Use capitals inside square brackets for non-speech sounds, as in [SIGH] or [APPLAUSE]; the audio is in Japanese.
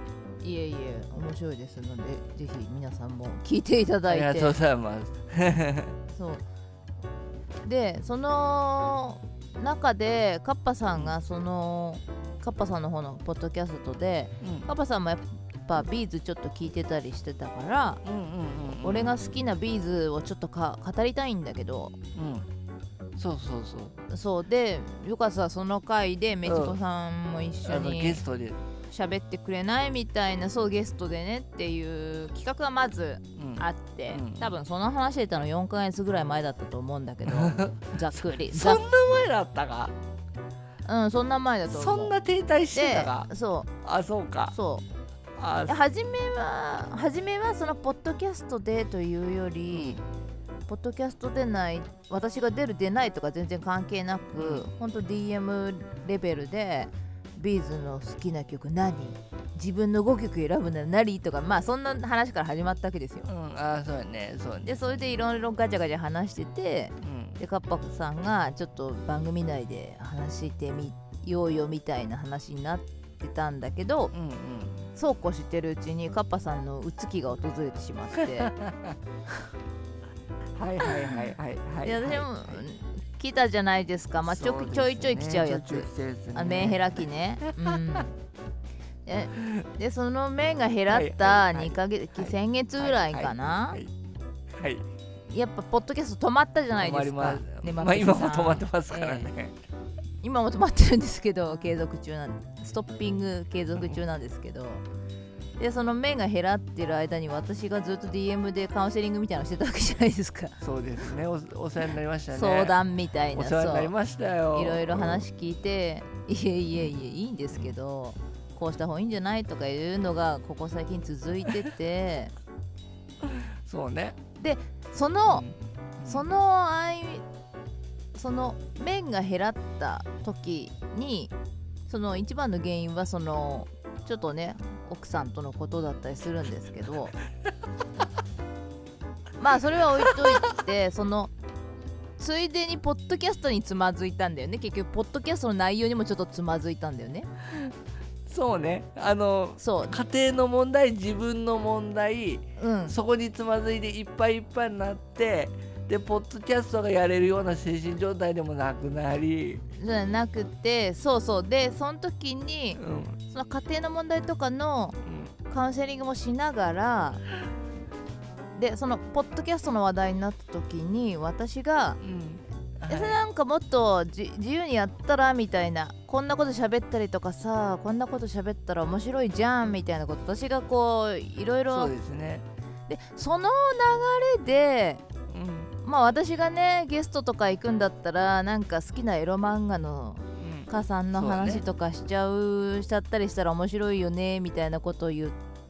いえいえ面白いですのでぜひ皆さんも聞いていただありがいとうごてざいますそうでその中でカッパさんがそのカッパさんの方のポッドキャストでうんパパさんもやっぱビーズちょっと聞いてたりしてたから、うんうんうんうん俺が好きなビーズをちょっとか語りたいんだけどうんそうそうそうそうでよかさその回でメチコさんも一緒あのゲにストで喋ってくれないみたいなそうゲストでねっていう企画がまずうんあって、うん多分その話してたの4ヶ月ぐらい前だったと思うん [LAUGHS] だけどざっくりそざんっな前だったかうんそんな前だと思そうんな停滞してたでかそあそうかうそうあ初めは初めはそのポッドキャストでというより、ポッドキャストでない私が出る出ないとか全然関係なく、ほんと DM レベルでビーズの好きな曲何自分の5曲選ぶなら何とかまあそんな話から始まったわけですようんあそうやねそうねでそれでいろいろガチャガチャ話しててうんでカッパさんがちょっと番組内で話してみようよみたいな話になってたんだけど、うんうんそうこうしてるうちにカッパさんのうつきが訪れてしまってはいはいはいはいはいや私もうん来たじゃないですか、まあ、ちょくちょいちょい来ちゃうやつ、あメンヘララ期ね、うん、えでその面が減らったはいはい2ヶ月、はい先月ぐらいかな、はいはいやっぱポッドキャスト止まったじゃない止までりすまかすねまマあッキーさ今もん止まってますからえねえ今も止まってるんですけど継続中なんストッピング継続中なんですけどでその面が減らってる間に私がずっと DM でカウンセリングみたいなのしてたわけじゃないですかそうですねおお世話になりましたね相談みたいおな世話になりそましたよういろいろ話聞いていえいえいえいいんですけどこうした方がいいんじゃないとかいうのがここ最近続いててそうねそのうんそのあいその面が減らった時にその一番の原因はそのちょっとね奥さんとのことだったりするんです [LAUGHS] けどまあそれは置いといてそのついでにポッドキャストにつまずいたんだよね結局ポッドキャストの内容にもちょっとつまずいたんだよねそうねあのそう家庭の問題自分の問題うんそこにつまずいていっぱいいっぱいになってでポッドキャストがやれるような精神状態でもなくなり、じゃなくてそうそうでその時にうんうん、その家庭の問題とかのカウンセリングもしながらでそのポッドキャストの話題になった時に私がはえそれいなんかもっとじ自由にやったらみたいなこんなこと喋ったりとかさこんなこと喋ったら面白いじゃんみたいなこと私がこういろいそろうですね、でその流れでうんまあ私がねゲストとか行くんだったらなんか好きなエロ漫画のうん母さんのそうだね話とかしちゃうしちゃったりしたら面白いよねみたいなことを言っっ